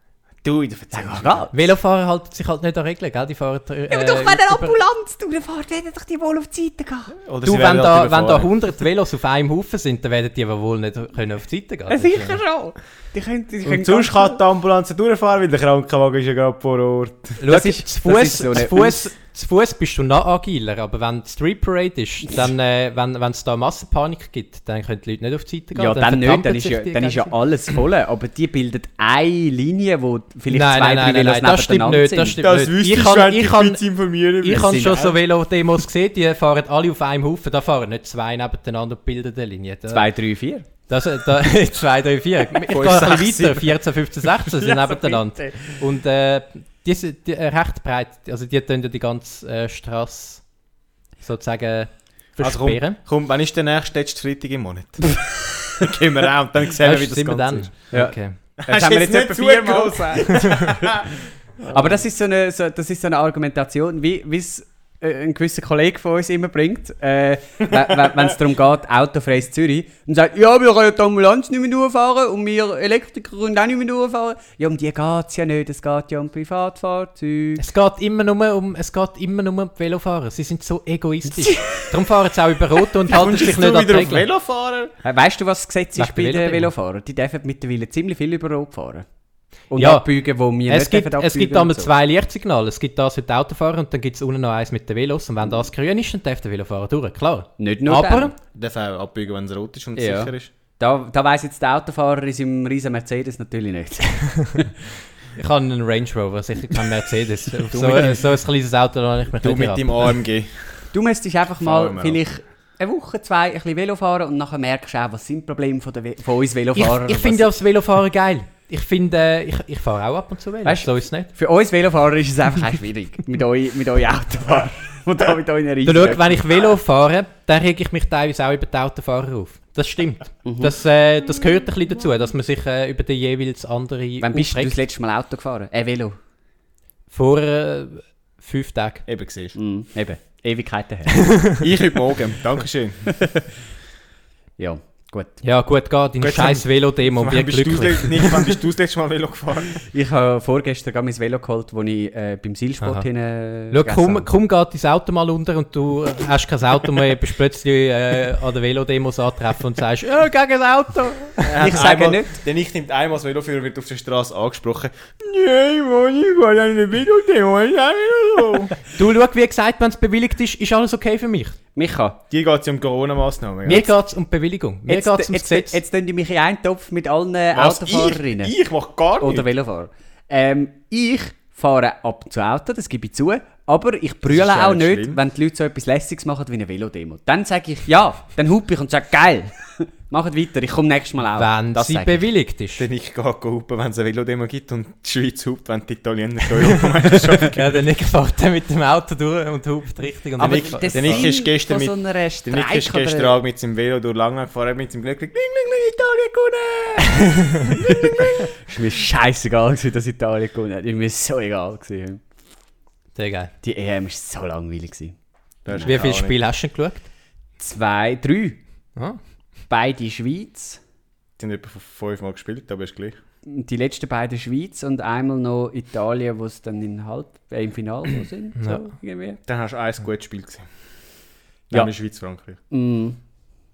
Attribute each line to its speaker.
Speaker 1: Du, in der
Speaker 2: Ja,
Speaker 1: Verzeihung.
Speaker 2: klar.
Speaker 3: Velofahrer halten sich halt nicht an Regeln, gell? Die fahren... Äh,
Speaker 2: Ja, aber doch, wenn eine
Speaker 3: über-
Speaker 2: Ambulanz durchfährt, werden doch die wohl auf die Seite gehen.
Speaker 1: Oder
Speaker 3: Du,
Speaker 1: sie
Speaker 3: wenn
Speaker 1: werden
Speaker 3: da,
Speaker 1: halt
Speaker 3: wenn da
Speaker 1: überfahren.
Speaker 3: 100 Velos auf einem Haufen sind, dann werden die aber wohl nicht können auf die Seite gehen.
Speaker 2: Ja, sicher schon. Die können, die können
Speaker 1: Und sonst
Speaker 2: ganz-
Speaker 1: kann die Ambulanz nicht durchfahren, weil der Krankenwagen ist ja gerade vor Ort.
Speaker 3: Schau,
Speaker 2: Das
Speaker 3: das
Speaker 2: ist-
Speaker 3: ist, zu
Speaker 2: das
Speaker 3: Fuß,
Speaker 2: ist so eine
Speaker 3: zu Fuß, zu Fuß bist du noch agiler, aber wenn die Street Parade ist, dann, äh, wenn es da Massenpanik gibt, dann können die Leute nicht auf die Seite gehen.
Speaker 2: Ja, dann nicht,
Speaker 3: vertrampeln
Speaker 2: dann ist
Speaker 3: sich
Speaker 2: ja,
Speaker 3: die
Speaker 2: dann ist ja
Speaker 3: gegenseitig.
Speaker 2: alles voll. Aber die bildet eine Linie, wo vielleicht
Speaker 3: Nein, nein,
Speaker 2: zwei, drei
Speaker 3: nein,
Speaker 2: Velos
Speaker 3: nein, das stimmt
Speaker 2: nebeneinander
Speaker 3: nicht, das
Speaker 2: sind.
Speaker 3: stimmt nicht. ich kann, ich kann,
Speaker 1: informieren.
Speaker 3: ich
Speaker 1: müssen.
Speaker 3: habe
Speaker 2: sind
Speaker 3: schon
Speaker 2: auch-
Speaker 3: so Velo-Demos gesehen, die fahren alle auf einem Haufen, da fahren nicht zwei nebeneinander und bilden eine Linie. Da,
Speaker 2: Zwei, drei, vier.
Speaker 3: Das, äh, da, zwei, drei, vier. Ich gehe ein bisschen
Speaker 1: sechs,
Speaker 3: weiter,
Speaker 1: sieben.
Speaker 3: 14, 15, 16 sind
Speaker 2: Ja, so
Speaker 3: nebeneinander. Und äh, die sind die, äh, recht breit, also die tun ja die ganze äh, Straße sozusagen
Speaker 1: Also komm,
Speaker 3: versperren.
Speaker 1: komm, wann ist der nächste letzte Freitag im Monat? dann gehen wir auch und dann sehen wir,
Speaker 3: Erst
Speaker 1: wie das
Speaker 3: sind wir
Speaker 1: Ganze
Speaker 3: dann. Halt
Speaker 1: ist.
Speaker 2: Ja.
Speaker 3: Okay.
Speaker 2: Das haben wir jetzt etwa viermal
Speaker 1: gesagt.
Speaker 2: Aber das ist so eine, so, das ist so eine Argumentation, wie wie es äh, ein gewisser Kollege von uns immer bringt, äh, wenn es darum geht, autofreies Zürich, und sagt, ja, wir können die Ambulanz nicht mehr durchfahren und wir Elektriker können auch nicht mehr durchfahren. Ja, um die geht es ja nicht, es geht ja um Privatfahrzeuge.
Speaker 3: Es geht immer nur um, es geht immer nur um die Velofahrer. Sie sind so egoistisch. Darum fahren sie auch über Rot und halten
Speaker 1: Kommst
Speaker 3: sich
Speaker 1: du
Speaker 3: nicht an die
Speaker 1: wieder auf
Speaker 3: Regeln.
Speaker 1: Velofahrer?
Speaker 2: Äh, Weißt du, was das Gesetz
Speaker 3: Nach
Speaker 2: ist bei
Speaker 3: der
Speaker 2: den
Speaker 3: Velodemo.
Speaker 2: Velofahrern? Die dürfen mittlerweile ziemlich viel über Rot fahren. Und
Speaker 3: Ja.
Speaker 2: abbiegen, wo wir
Speaker 3: Es
Speaker 2: nicht
Speaker 3: gibt,
Speaker 2: dürfen
Speaker 3: es gibt
Speaker 2: abbiegen und
Speaker 3: einmal
Speaker 2: so.
Speaker 3: zwei Lichtsignale. Es gibt das für die Autofahrer und dann gibt es unten noch eins mit den Velos. Und wenn das grün ist, dann darf der Velofahrer durch, klar.
Speaker 2: Nicht nur
Speaker 3: Aber-
Speaker 2: dann.
Speaker 1: Darf auch abbiegen, wenn es rot ist und
Speaker 2: Ja.
Speaker 1: sicher ist.
Speaker 2: Da, da weiss jetzt der Autofahrer in seinem riesen Mercedes natürlich nicht.
Speaker 3: Ich habe einen Range Rover, sicher keinen Mercedes. Auf so,
Speaker 1: mit-
Speaker 3: so ein kleines Auto habe ich mich
Speaker 1: Du
Speaker 3: nicht
Speaker 1: mit
Speaker 3: heran.
Speaker 1: deinem AMG.
Speaker 2: Du müsstest einfach
Speaker 1: Fahren
Speaker 2: mal
Speaker 1: wir
Speaker 2: vielleicht eine Woche, zwei ein bisschen Velo fahren und nachher merkst du auch, was sind die Probleme von, der We von uns
Speaker 3: Ich,
Speaker 2: Velofahrer.
Speaker 3: ich
Speaker 2: was-
Speaker 3: finde ja das Velofahren geil. Ich finde, äh, ich, ich fahre auch ab und zu Velo.
Speaker 2: Weißt du-
Speaker 3: so ist es nicht.
Speaker 2: Für uns Velofahrer ist es einfach auch schwierig. mit euch mit euch Autofahrern. Und da mit euren
Speaker 3: Du
Speaker 2: Reisen.
Speaker 3: schau, wenn ich Velo fahre, dann reg ich mich teilweise auch über die Autofahrer auf. Das stimmt.
Speaker 2: Mhm.
Speaker 3: Das, äh, das gehört ein bisschen dazu, dass man sich äh, über den jeweils anderen
Speaker 2: Wann bist du
Speaker 3: aufregt.
Speaker 2: das letzte Mal Auto gefahren? Äh, Velo.
Speaker 3: Vor äh, fünf Tagen.
Speaker 1: Eben, siehst du.
Speaker 3: Hm.
Speaker 2: Mhm, eben. Ewigkeiten her.
Speaker 1: Ich heute Morgen. Dankeschön.
Speaker 2: ja. Gut.
Speaker 3: Ja, gut, geh, deine
Speaker 1: Gut,
Speaker 3: scheiß Velo-Demo,
Speaker 1: Wann
Speaker 3: wir
Speaker 1: bist, du das
Speaker 3: glücklich.
Speaker 1: letzte- Nick, wann bist du das letzte Mal Velo gefahren?
Speaker 2: Ich habe vorgestern gerade mein Velo geholt, das ich äh, beim
Speaker 3: Aha.
Speaker 2: Seilsport hin. Äh,
Speaker 3: Schau,
Speaker 2: vergessen
Speaker 3: komm,
Speaker 2: habe.
Speaker 3: komm geht dein Auto mal unter und du hast kein Auto mehr, bist plötzlich äh, an der Velodemos antreffen und sagst, äh, «Ja, gegen das Auto!»
Speaker 2: Ich sage
Speaker 1: einmal,
Speaker 2: nicht.
Speaker 1: Der Nick nimmt einmal das Veloführer, wird auf der Straße angesprochen. Nein, Mann, ich war ja eine Videodemo, ich auch wieder so.
Speaker 3: Du, schau, wie gesagt, wenn es bewilligt ist, ist alles okay für mich.
Speaker 2: Micha,
Speaker 1: Dir geht es um Corona-Massnahmen.
Speaker 3: Mir geht es um die Bewilligung, mir
Speaker 2: jetzt,
Speaker 3: geht es
Speaker 2: jetzt,
Speaker 3: ums
Speaker 2: jetzt,
Speaker 3: Gesetz.
Speaker 2: jetzt, tun die mich in einen Topf mit allen
Speaker 1: Was?
Speaker 2: Autofahrerinnen.
Speaker 1: Ich, ich mach gar
Speaker 2: Oder
Speaker 1: nichts.
Speaker 2: Velofahrer. Ähm, ich fahre ab und zu Auto, das gebe ich zu. Aber ich brülle
Speaker 1: Das ist ja
Speaker 2: auch
Speaker 1: nicht
Speaker 2: nicht,
Speaker 1: schlimm.
Speaker 2: wenn die Leute so etwas Lässiges machen wie eine Velodemo. Dann sage ich ja, dann hupe ich und sage geil, macht weiter, ich komme nächstes Mal auch.
Speaker 3: Wenn
Speaker 2: das
Speaker 3: sie
Speaker 2: sage ich.
Speaker 3: bewilligt ist.
Speaker 1: Der Nick geht hupen, wenn es eine Velodemo gibt und die Schweiz hupt, wenn die Italiener die Europameisterschaft gewinnen.
Speaker 3: Ja, der Nick fährt dann mit dem Auto durch und hupt richtig. Und
Speaker 1: Aber
Speaker 3: Nick-
Speaker 1: der
Speaker 2: Das
Speaker 1: Nick
Speaker 2: Sinn
Speaker 1: ist gestern
Speaker 2: von
Speaker 1: mit-
Speaker 2: so einer
Speaker 1: Der Nick ist
Speaker 2: Streik
Speaker 1: gestern
Speaker 2: oder-
Speaker 1: Abend mit seinem Velo durch Langnau gefahren, hat mit seinem Glück gesagt, «Bling, bling, bling, Italien gewonnen!»
Speaker 2: Ist mir scheißegal gewesen, dass Italien gewonnen hat. Ist mir so egal gewesen.
Speaker 3: Sehr geil.
Speaker 2: Die EM war so langweilig. Gewesen.
Speaker 1: Das ist
Speaker 3: Wie viele
Speaker 1: gar nicht.
Speaker 3: Spiele hast du denn geschaut?
Speaker 2: Zwei, drei.
Speaker 3: Ah.
Speaker 2: Beide Schweiz.
Speaker 1: Die haben etwa fünfmal gespielt, aber ist gleich.
Speaker 2: Die letzten beiden Schweiz und einmal noch Italien, wo es dann in Halb äh, im Finale noch sind.
Speaker 3: Ja.
Speaker 2: So, irgendwie.
Speaker 1: Dann hast du ein gutes Spiel gesehen.
Speaker 2: Ja.
Speaker 1: Nämlich Schweiz-Frankreich.
Speaker 2: Mm.